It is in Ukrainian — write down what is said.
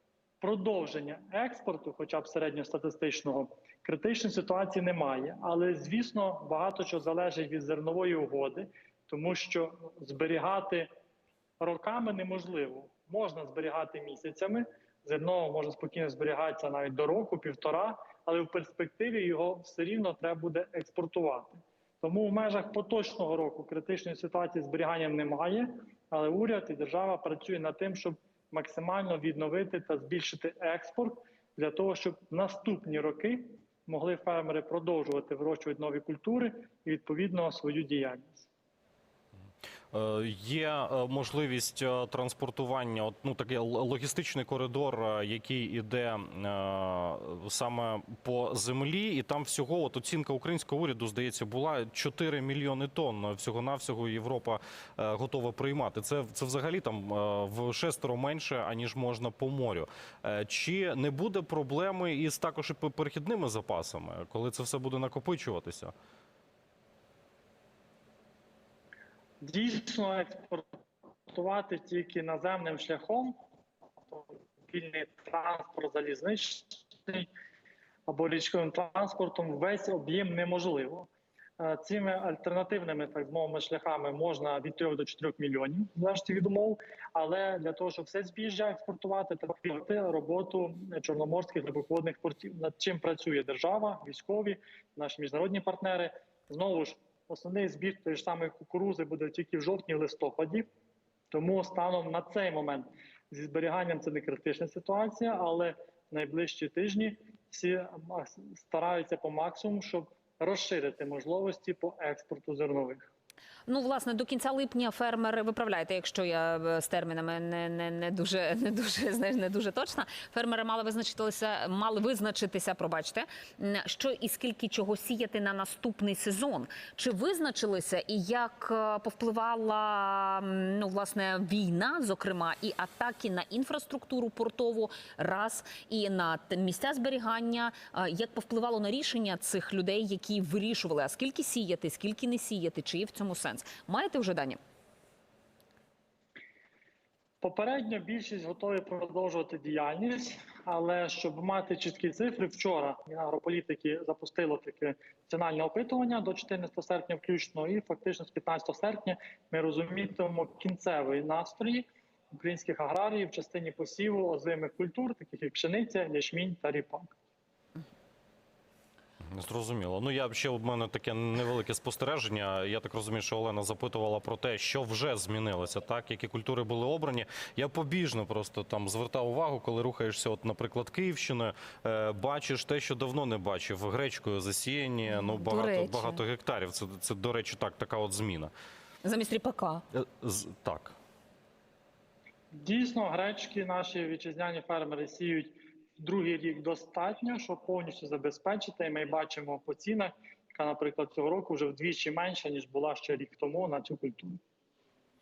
продовження експорту, хоча б середньостатистичного, критичної ситуації немає. Але звісно, багато чого залежить від зернової угоди, тому що зберігати роками неможливо. Можна зберігати місяцями. Зерно може спокійно зберігатися навіть до року, півтора, але в перспективі його все рівно треба буде експортувати. Тому в межах поточного року критичної ситуації з зберіганням немає, але уряд і держава працює над тим, щоб максимально відновити та збільшити експорт для того, щоб наступні роки могли фермери продовжувати вирощувати нові культури і відповідно свою діяльність. Е, Є е, можливість е, транспортування, от, ну такий логістичний коридор, який іде саме по землі, і там всього от оцінка українського уряду здається була 4 мільйони тонн. Всього навсього Європа готова приймати. Це це взагалі там в шестеро менше аніж можна по морю. Чи не буде проблеми із також і перехідними запасами, коли це все буде накопичуватися? Дійсно, експортувати тільки наземним шляхом, тобто вільний транспорт залізничний або річковим транспортом, весь об'єм неможливо. Е, Цими альтернативними так мовими шляхами можна від 3 до 4 мільйонів залежно від умов. Але для того, щоб все збіжжя експортувати, треба підтримати роботу чорноморських глибоководних портів. Над чим працює держава, військові, наші міжнародні партнери. Знову ж основний збір тої ж самої кукурузи буде тільки в жовтні-листопаді. Тому станом на цей момент зі зберіганням це не критична ситуація, але найближчі тижні всі стараються по максимуму, щоб розширити можливості по експорту зернових. Ну, власне, до кінця липня фермери виправляйте, якщо я е, з термінами не, не, не дуже не дуже знаєш, не дуже точна. Фермери мали визначитися, мали визначитися, пробачте, що і скільки чого сіяти на наступний сезон. Чи визначилися і як е, повпливала ну власне війна, зокрема, і атаки на інфраструктуру портову, раз і на місця зберігання, е, як повпливало на рішення цих людей, які вирішували, а скільки сіяти, скільки не сіяти, чи є в цьому сенс? Маєте вже дані? Попередньо більшість готові продовжувати діяльність, але щоб мати чіткі цифри, вчора Мінагрополітики запустило таке національне опитування до 14 серпня, включно, і фактично з 15 серпня ми розумітимемо кінцеві настрої українських аграріїв в частині посіву озимих культур, таких як пшениця, ячмінь та ріпак. Зрозуміло. Ну я ще у мене таке невелике спостереження. Я так розумію, що Олена запитувала про те, що вже змінилося, так які культури були обрані. Я побіжно просто там звертав увагу, коли рухаєшся, от, наприклад, Київщиною, е, бачиш те, що давно не бачив. Гречкою засіяні, ну багато багато гектарів. Це це до речі, так, така от зміна. Замість ріпака. Е, з- так. Дійсно, гречки наші вітчизняні фермери сіють другий рік достатньо, щоб повністю забезпечити. І ми бачимо по цінах, яка, наприклад, цього року вже вдвічі менша ніж була ще рік тому на цю культуру.